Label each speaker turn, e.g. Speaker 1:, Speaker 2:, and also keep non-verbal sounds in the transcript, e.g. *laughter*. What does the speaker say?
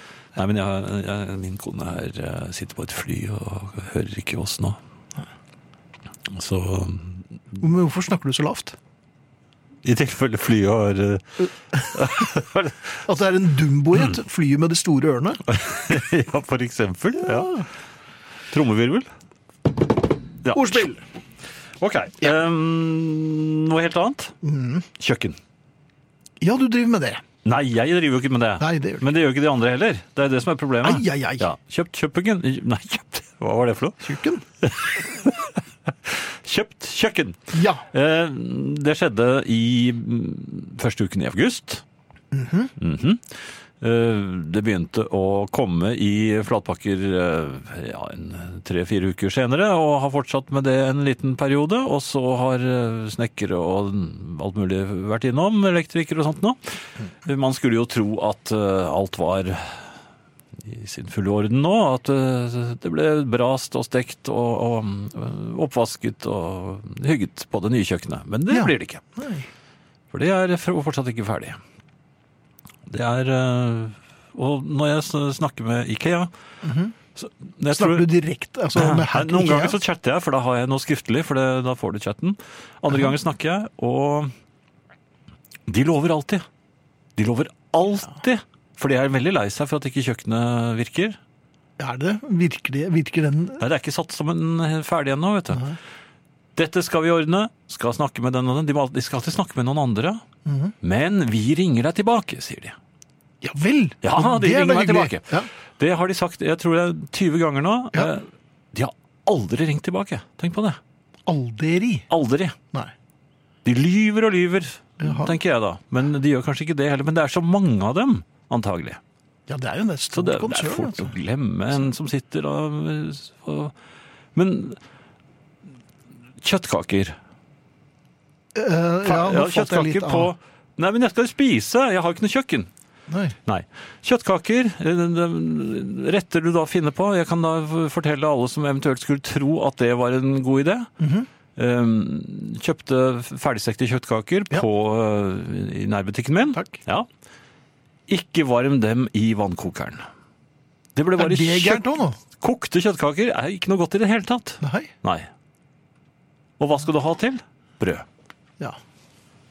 Speaker 1: Nei, men jeg, jeg, min kone her eh, sitter på et fly og hører ikke oss nå. Så
Speaker 2: Men hvorfor snakker du så lavt?
Speaker 1: i tilfelle flyet har eh,
Speaker 2: At det er en dumbojet,
Speaker 1: Mm.
Speaker 2: flyet med de store ørene.
Speaker 1: *laughs* Ja, for eksempel. Ja. Trommevirvel. Ja.
Speaker 2: Ordspill!
Speaker 1: Ok. Ehm, noe helt annet?
Speaker 2: Mm.
Speaker 1: Kjøkken.
Speaker 2: Ja, du driver med det.
Speaker 1: Nei, jeg driver jo ikke med det.
Speaker 2: Nei, det gjør du
Speaker 1: Men det gjør ikke de andre heller. Det er det som er problemet.
Speaker 2: Ai, ai, ai.
Speaker 1: Ja. Kjøpt kjøkken Nei, kjøpt. Hva var det for noe?
Speaker 2: Tjukken?
Speaker 1: Kjøpt kjøkken.
Speaker 2: Ja.
Speaker 1: Eh, det skjedde i mm, første uken i august. Mhm. Eh, det begynte å komme i flatpakker eh, ja, en tre-fire uker senere, og har fortsatt med det en liten periode. Og så har eh, snekkere og alt mulig vært innom, elektrikere og sånt nå. Man skulle jo tro at eh, alt var i sin fulle orden nå, at eh, det ble brast og stekt og, og eh, oppvasket og hygget på det nye kjøkkenet. Men det
Speaker 2: Ja.
Speaker 1: blir det ikke.
Speaker 2: Nei.
Speaker 1: For det er f- fortsatt ikke ferdig. Det er eh, Og når jeg sn- snakker med Ikea så, jeg
Speaker 2: Mhm. Snakker
Speaker 1: tror-
Speaker 2: du direkte? Altså, med
Speaker 1: Nei,
Speaker 2: hack-
Speaker 1: Noen
Speaker 2: Ikea?
Speaker 1: ganger så chatter jeg, for da har jeg noe skriftlig, for det, da får du chatten. Andre ganger snakker jeg, og de lover alltid. De lover alltid! For de er veldig lei seg for at ikke kjøkkenet virker.
Speaker 2: Er det virkelig, virker den
Speaker 1: Nei, det er ikke satt som en eh, ferdig ennå, vet du. Dette skal vi ordne, skal snakke med den og den. De må al- De skal alltid snakke med noen andre.
Speaker 2: Mhm.
Speaker 1: Men vi ringer deg tilbake, sier de.
Speaker 2: Ja vel!
Speaker 1: Ja, de
Speaker 2: Det er
Speaker 1: ringer meg
Speaker 2: veldig hyggelig.
Speaker 1: tilbake.
Speaker 2: Ja.
Speaker 1: Det har de sagt jeg tror det er 20 ganger nå.
Speaker 2: Ja.
Speaker 1: Eh, De har aldri ringt tilbake. Tenk på det.
Speaker 2: Aldri.
Speaker 1: Aldri.
Speaker 2: Nei.
Speaker 1: De lyver og lyver,
Speaker 2: Jaha.
Speaker 1: tenker jeg da. Men de gjør kanskje ikke det heller. Men det er så mange av dem, antagelig.
Speaker 2: Ja, det er jo en
Speaker 1: Så
Speaker 2: stort
Speaker 1: det, det er
Speaker 2: konsern.
Speaker 1: fort
Speaker 2: altså.
Speaker 1: å glemme en som sitter og, og Men kjøttkaker
Speaker 2: Eh, ja,
Speaker 1: ja,
Speaker 2: nå falt jeg litt
Speaker 1: kjøttkaker
Speaker 2: av.
Speaker 1: på Nei, men jeg skal jo spise. Jeg har jo ikke noe kjøkken.
Speaker 2: Nei.
Speaker 1: Nei. Kjøttkaker eh, de- retter du da finner på. Jeg kan da f- fortelle alle som eventuelt skulle tro at det var en god idé.
Speaker 2: Mhm.
Speaker 1: Eh, Kjøpte f- ferdigstekte kjøttkaker
Speaker 2: Ja.
Speaker 1: på, eh, i nærbutikken min.
Speaker 2: Takk.
Speaker 1: Ja. Ikke varm dem i vannkokeren. Det ble
Speaker 2: Er
Speaker 1: bare
Speaker 2: det
Speaker 1: kjøtt...
Speaker 2: gærent òg nå?
Speaker 1: Kokte kjøttkaker er ikke noe godt i det hele tatt.
Speaker 2: Nei.
Speaker 1: Nei. Og hva skal du ha til? Brød.
Speaker 2: Ja.